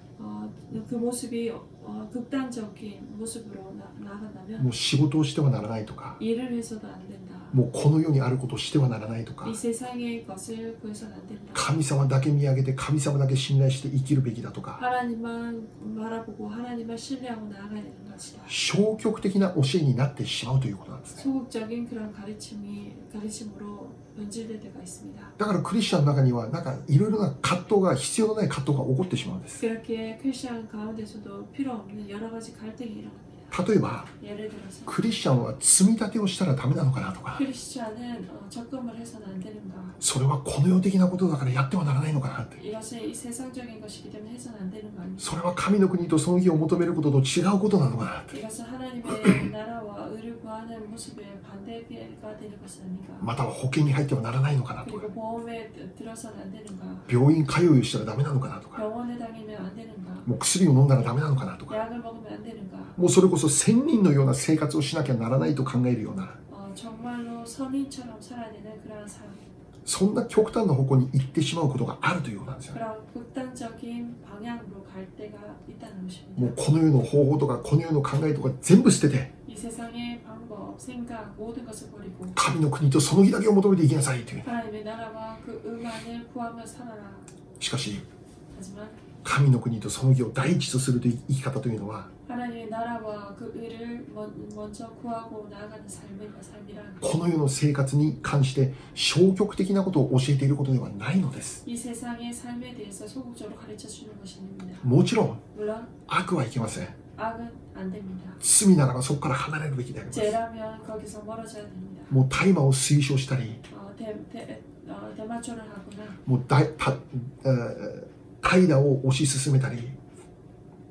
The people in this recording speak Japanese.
어, 그 모습이 어, 극단적인 모습으로 나, 나간다면 もう仕事をしてはならないとか、 일을 해서도 안 된다. もうこの世にあることをしてはならないとか 이 、 세상의 것을 구해서는 안 된다. 神様だけ見上げて神様だけ信頼して生きるべきだとか、 하나님만 바라보고 하나님만 신뢰하고 나아가야 되는 것이다. 消極的な教えになってしまうということなんですね。 소극적인 그런 가르침이 가르침으로 변질될 때가 있습니다. だからクリスチャンの中には、なんかいろいろな葛藤が、必要のない葛藤が起こってしまうんです。 그렇게 크리스천 가운데서도 필요 없는 여러 가지 갈등이 일어납니다. 例えば、 예를 들어서 クリスチャンは積み立てをしたらダメなのかなとか、 크리스천은 어, 적금을 해서는 안 되는가? それはこの世的なことだからやってはならないのかなって。 이것은 이 세상적인 것이기 때문에 해서는 안 되는 거 아닙니까? それは神の国とその義を求めることと違うことなのかなって。 이것은 하나님의 나라와 의를 구하는 모습에 반대가 되는 것이 아닙니까? または保険に入ってはならないのかなとか 그리고 、 보험에 드- 들어서는 안 되는가? 病院通いをしたらダメなのかなとか、 병원에 다니면 안 되는가? もう薬を飲んだらダメなのかなとか、 약을 먹으면 안 되는가? もうそれこそ千人のような生活をしなきゃならないと考えるような 어, 정말로 선인처럼 살아야 되는 그런 삶, そんな極端な方向に行ってしまうことがあるということなんですよね 그런 극단적인 방향으로 갈 때가 있다는 も 것입니다. うこの世の方法とかこの世の考えとか全部捨てて 이 세상의 방법, 생각 모든 것을 버리고 神の国とその義だけを求めていきなさいという 하나님의 나라와 그 음안을 구하며 살아라. しかし 하지만 神の国とその義を第一とするという生き方というのは 하나님의 나라와 그 의를 먼- 먼저 구하고 나아가는 삶의 삶이란 この世の生活に関して消極的なことを教えていることではないのです 이 세상의 삶에 대해서 소극적으로 가르쳐 주는 것입니다. もちろん 물론 悪はいけません 악은 안 됩니다. 罪ならばそこから離れるべきであります 죄라면 거기서 멀어져야 됩니다. もう大麻を推奨したり 어, 대, 대, 어, 대마초를 하거나 もうだいた、えー、怠惰を推し進めたり